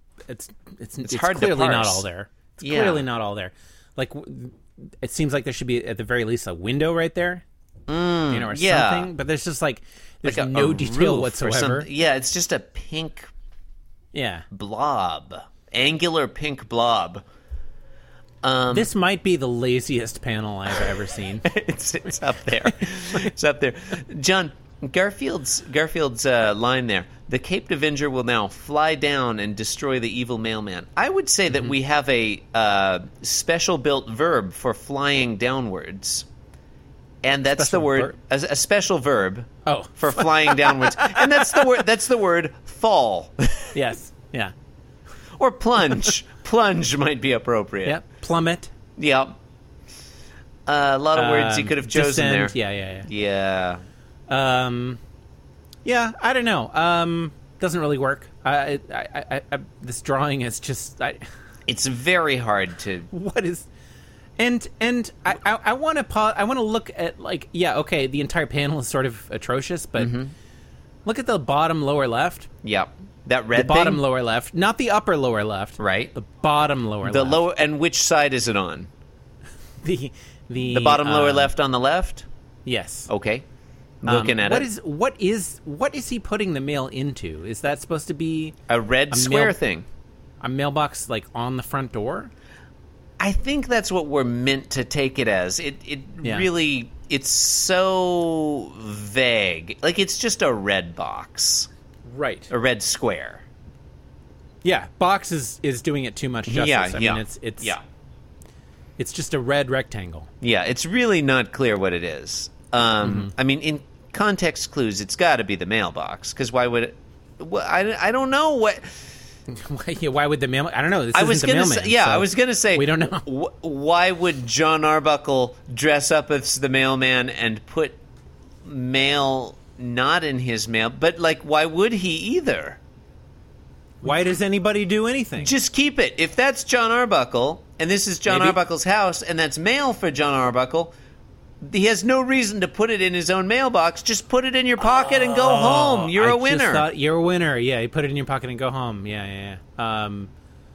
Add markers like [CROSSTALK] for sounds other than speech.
it's it's it's, hard to clearly not parse. all there. It's Yeah. clearly not all there. Like w- it seems like there should be at the very least a window right there, you know, or Mm, yeah. something. But there's just like there's Like a- no a roof detail or whatsoever. something. Yeah, it's just a pink Yeah, blob, angular pink blob. [LAUGHS] Um, this might be the laziest panel I've ever [LAUGHS] seen. it's, it's up there. it's up there. John Garfield's Garfield's uh, line there. The Caped Avenger will now fly down and destroy the evil mailman. I would say Mm-hmm. that we have a uh, special built verb for flying downwards, and that's Special the word verb? a, a special verb Oh, for flying downwards, and that's the word that's the word fall [LAUGHS] yes, yeah, or plunge. plunge might be appropriate. yeah. Plummet. Yep. Uh, a lot of words you um, could have chosen descend. there. Yeah, yeah, yeah. Yeah. Um, yeah, I don't know. Um, doesn't really work. I, I, I, I, I this drawing is just. I, It's very hard to. [LAUGHS] what is and and i i, I want to pause i want to look at like yeah okay the entire panel is sort of atrocious but Mm-hmm. look at the bottom lower left Yeah. That red bottom thing, lower left not the upper lower left Right. the bottom lower The left. lower and which side is it on? [LAUGHS] the the, The bottom lower um, left on the left. yes Okay. Um, Looking at what it. is what is what is he putting the mail into is that supposed to be a red a square mil- thing. a mailbox like on the front door I think that's what we're meant to take it as. It it Yeah. really it's so vague. Like it's just a red box, right a red square. yeah box is is doing it too much justice yeah, i yeah. mean it's it's yeah. it's just a red rectangle Yeah, it's really not clear what it is. Mm-hmm. Um, I mean, in context clues, it's got to be the mailbox because why would? It, well, I, I don't know what Why, [LAUGHS] yeah, why would the mailman? I don't know. This I isn't was the gonna mailman, say. Yeah, so I was gonna say we don't know. Wh- why would John Arbuckle dress up as the mailman and put mail not in his mail? But like, why would he either? Why does anybody do anything? Just keep it. If that's John Arbuckle and this is John Maybe. Arbuckle's house and that's mail for John Arbuckle, he has no reason to put it in his own mailbox. Just put it in your pocket and go Oh, home. You're a a winner. you're a winner. Yeah, you put it in your pocket and go home. Yeah, yeah. yeah. Um,